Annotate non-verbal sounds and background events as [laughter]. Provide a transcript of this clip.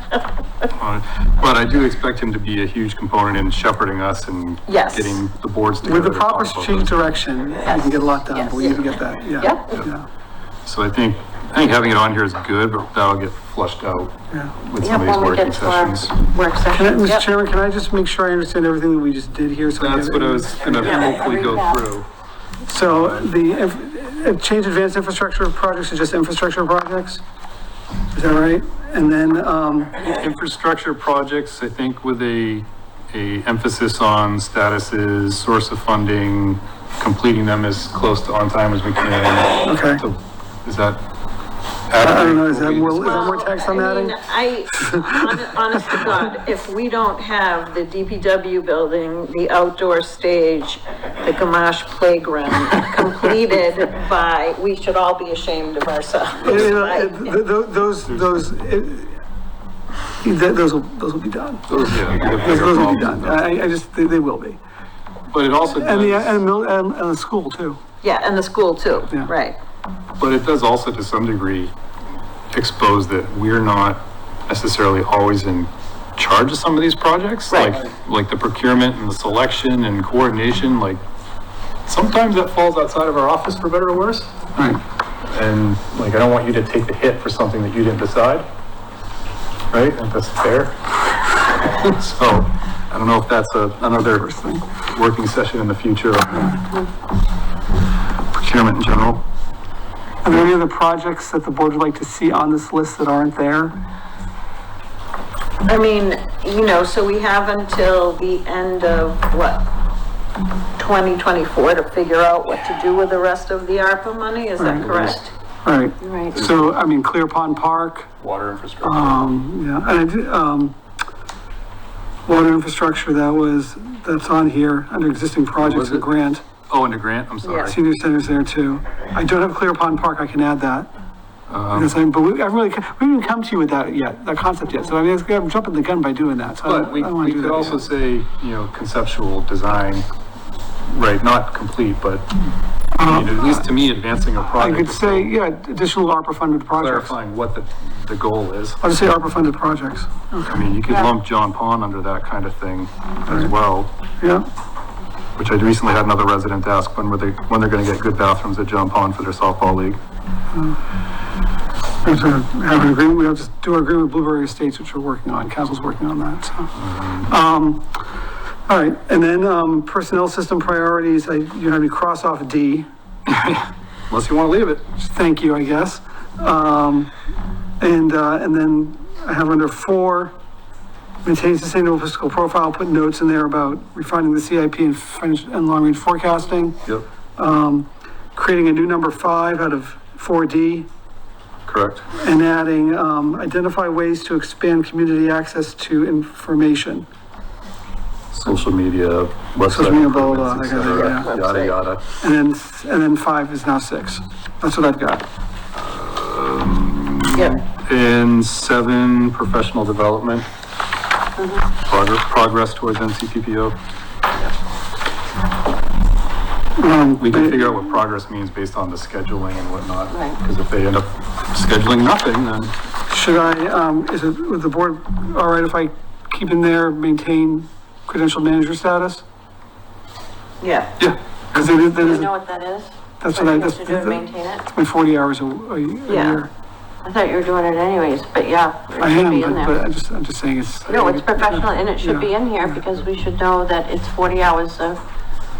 Uh, But I do expect him to be a huge component in shepherding us and Yes. getting the boards together. With the to talk proper about strategic direction, you can get a lot done, Yes. but we need to get that, yeah. Yep. Yeah, this. So I think, I think having it on here is good, but that'll get flushed out yeah. with Yeah, some of these when we working get to our sessions. work Can I, sessions. Mr. Yep. Chairman, can I just make sure I understand everything that we just did here? so That's get what I it? was gonna hopefully go through. So the, inf- uh, change advanced infrastructure projects to just infrastructure projects? Is that right? And then, um, Infrastructure projects, I think with a, a emphasis on statuses, source of funding, completing them as close to on time as we can. Okay. So, Is that? I don't know, is that more, is Well, that more text on Well, that? I mean, Ing? I, hon- honest to God, if we don't have the DPW building, the outdoor stage, the Gamache playground completed by, we should all be ashamed of ourselves. You know, right? it- th- th- Those, those, it- th- those will, those will be done. yeah, the Those bigger those will be problem. done. I, I just, they, they will be. But it also And the, does, and, mil- and, and the school too. Yeah, and the school too, Yeah. right. but it does also to some degree expose that we're not necessarily always in charge of some of these projects. Right. Like, like the procurement and the selection and coordination, like sometimes that falls outside of our office for better or worse. And like, I don't want you to take the hit for something that you didn't decide. Right? And that's fair. [laughs] So I don't know if that's a, another working session in the future. on uh, Procurement in general. Are there any other projects that the board would like to see on this list that aren't there? I mean, you know, so we have until the end of what? 2024 to figure out what to do with the rest of the ARPA money, is that correct? All right, Right. so, I mean, Clear Pond Park, Water infrastructure. um, yeah, and I did, um, water infrastructure, that was, that's on here, under existing projects Was and it? grant. Oh, and a grant, I'm sorry. Yes. Senior Center's there too. I don't have Clear Pond Park, I can add that. Uh-huh. Because I, but we, I really, ca- we haven't come to you with that yet, that concept yet, so I mean, it's- I'm jumping the gun by doing that, so I But don't, we, I don't wanna we do could that. also yet. say, you know, conceptual design, right, not complete, but I mean, at least to me, advancing a I project. could is say, yeah, additional ARPA funded projects. Clarifying what the, the goal is. I'll just say ARPA funded projects, I mean, you could lump John Pond under that kind of thing as well, yeah. which I recently had another resident ask when were they, when they're gonna get good bathrooms at John Pond for their softball league. We have to have an agreement, we have to do our agreement with Blueberry Estates, which we're working on, council's working on that, so. Um, all right, and then, um, personnel system priorities, I, you had me cross off D, Unless you wanna leave it. which thank you, I guess. Um, and, uh, and then I have under four, maintain sustainable fiscal profile, put notes in there about refining the CIP and financial, and long-range forecasting, Yep. creating a new number five out of four D, Correct. and adding, um, identify ways to expand community access to information. Social media, Social website media, blah, improvements, et blah, blah, like I said, cetera, yada, yada. And then, and then five is now six. That's what I've got. Yeah. And seven, professional development. Progress, progress towards NCPPO. Um, We can but- figure out what progress means based on the scheduling and whatnot. Right. Because if they end up scheduling nothing, then Should I, um, is it, would the board, all right if I keep in there, maintain credential manager status? Yeah, Yeah. Because it is, that Do is, you know what that is? that's what What I, you have that's, to do to that's maintain it? my forty hours a, a year. I thought you were doing it anyways, but yeah, I it should am, be in but, but there. I'm just, I'm just saying it's. No, it's professional and it should be in here Yeah. because we should know that it's 40 hours a,